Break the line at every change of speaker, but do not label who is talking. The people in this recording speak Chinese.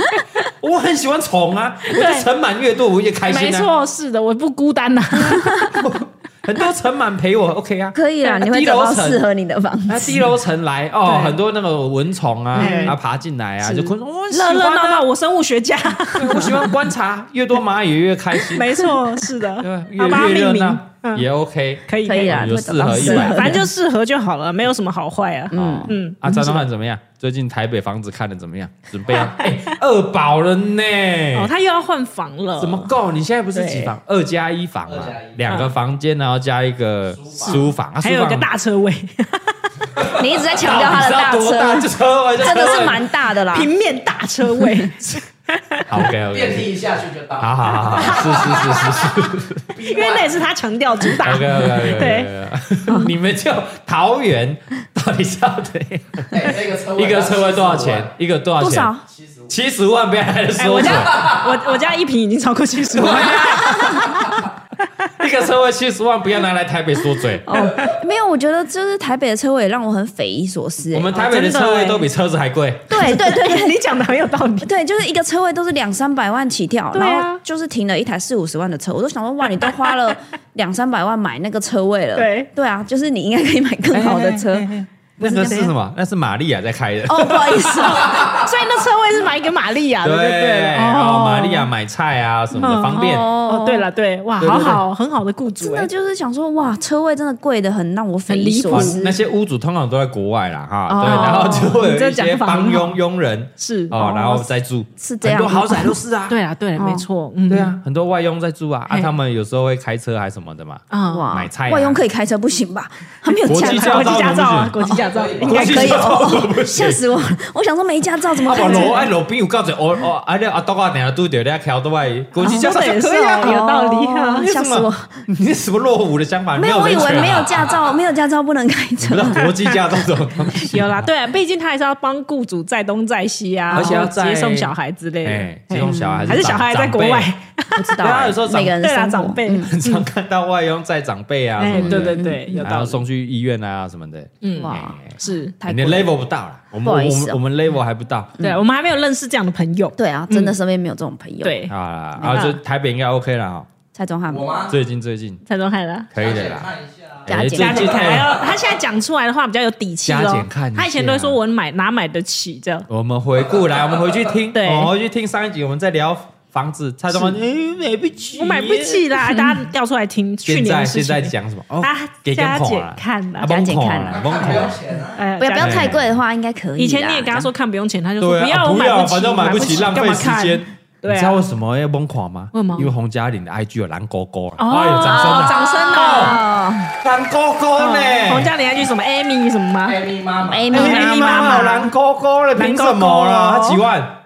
我很喜欢虫啊，我就尘螨越多，我越开
没
心啊。
错，是的，我不孤单 呐。
很多尘螨陪我，OK 啊。
可以啦，你会找到适合你的房
那
子。
低楼层来哦，
对
很多那个蚊虫啊
嗯，
啊爬进来啊，就昆虫。我喜
热
欢
热闹
啊
闹，，我生物学 家，
对我喜欢观察，越多蚂蚁越开心，
没错，是的，
对，
好吧，
越越热
命
闹
名，嗯
也 OK。
可以
可以
啊，
啦，
有
会找到
适合
适
一
合
百
的。
反正就适合就好了，没有什么好坏啊。
嗯
嗯
嗯，啊，张东汉怎么样？最近台北房子看的怎么样？准备啊，哎，二保了呢。
哦，他又要换房了，
哎怎么够？你现在不是几房？二加一房嘛
二加，一
两个房间，然后加一个书房，啊
还有一个，
书房
大车位，
你一直在强调他的大
到底是要多大就
车，
车位，就车
真
位
的是蛮 大的啦。
平面大 车位，
好 OK
电
OK，
梯一下去就到。
嗯好好好好，是是是是是。
因为那也是他强调主打
OK。OK OK，你们就桃园到底是要怎样？
哎，这个车位
一个车位多少钱？？一个多少
多
钱
少？？
七十五。
七十万，不要来
哎，
说
我
嘴
家。我我家一平已经超过七十万，
一个车位七十万，不要拿来台北说嘴。
哦，没有，我觉得就是台北的车位让我很匪夷所思。
我
哎
们台北的车位都比车子还贵，
对 对对 对，
你讲的很有道理。
对，就是一个车位都是两三百万起跳，
对啊
然后就是停了一台四五十万的车，我都想说，哇，你都 花了两三百万买那个车位了，
对
对啊，就是你应该可以买更好
哎
的车。
那个是什么？那是玛利亚在开的。
哦，不好 意思哦，
所以那车位是买给玛利亚的，对不
对，
对？
哦，玛利亚买菜啊什么
嗯
的方便。
哦
哦，对，了，对，哇，
对
好
对对
好，很好的雇主
真的
哎，
就是想说，哇，车位真的贵的很，让我匪夷所
哇
思
那。些屋主通常都在国外啦，哈，对，
哦
然后就会
你
有
这
一些
讲法
帮
很好
佣佣人
是
哦，然后再住，
是这样
很多豪宅都是啊，
对啊，对，
哦
没错，嗯，
对啊，很多外佣在住啊，啊，
嘿
他们有时候会开车还什么的嘛。
啊，哇，
买菜啊
外佣可以开车不行吧？他没有
国
驾
际驾
国
照，
照
际驾照啊，
能
国际驾照应
应该
该
可以
哦国际驾照
哦
不，行
吓死我！了！我想说没驾照怎么
哦
啊，
开
我
车？
路哎，路边有够多，我我啊，你阿东啊，等下拄着你桥都外国际驾照
也是
可以啊。
哦有道理啊
哦。吓死我！
你是什么落伍的想法？
没有，我以
人权
为
啊
没 有，驾照，没有驾照不能开
不知。
车
道国际驾照这种东 西。
有啦，对啊，毕竟他还是要帮雇主在东在西啊，
而且要
然后
在
接送小孩之类
哎，
的，
这种小孩
还是
长
小孩在国
长辈
外，
不知
对
道
啊
欸
有时候长
每个人的
对啦，
生活
长辈，
很常看到外佣载长辈啊
哎
什，么
对
的，
对对，有
然
道
后
理，
送去医院啊什么的。
嗯，
哇，
是，
太
你
贵
的
了
level 不到啦，我们
不好
我
意思
们
哦
我们 level 还不到
啊对我们还没有认识这样的朋友，
对啊，真的身边没有这种朋友。，
对，
啊，
没办
啊，
法啊
就台北应该 OK 了哈，
蔡宗翰
我吗？
最近最近
蔡宗翰啦。
可以的
加减
啦。
看一下啊。
加
啊哎最
减
加减
近
看，
哎
还有他现在讲出来的话比较有底气
加
咯
减看一下啊
他以前都会说我买哪买得起这样，
我们回顾 来，我们回去听，
对
我们回去听上一集，我们在聊房子，蔡宗汉，哎，买不起，
我买不。起 啦，大家调出来听去
现
年
在
的事
现在
情。
讲什么？哦
啊，
给给
加减
啊，
看啦
啊
加
崩
减
口
看
啊
啦
崩
不用
口。
钱啊。
哎
不要不要
加减
太贵的话，应该可以啦。
以前你也跟他说看不用钱，他就说
对啊，
要，我
不
买
要，
起，
反正买
不
不起，浪
干
费
嘛
时
看
间。
对啊
你知道为什么要崩垮吗？
为什么
因为洪嘉玲的 IG 有蓝勾勾了。
哦
哎呦，掌声啊！
掌声啊！
哦，
蓝勾勾呢？
洪嘉玲还去什么 Amy 什么吗？
艾米妈妈，
哎，
哎
没
哎
啦
你妈妈有蓝勾勾了，凭什么啦？
蓝勾勾哦
他几万？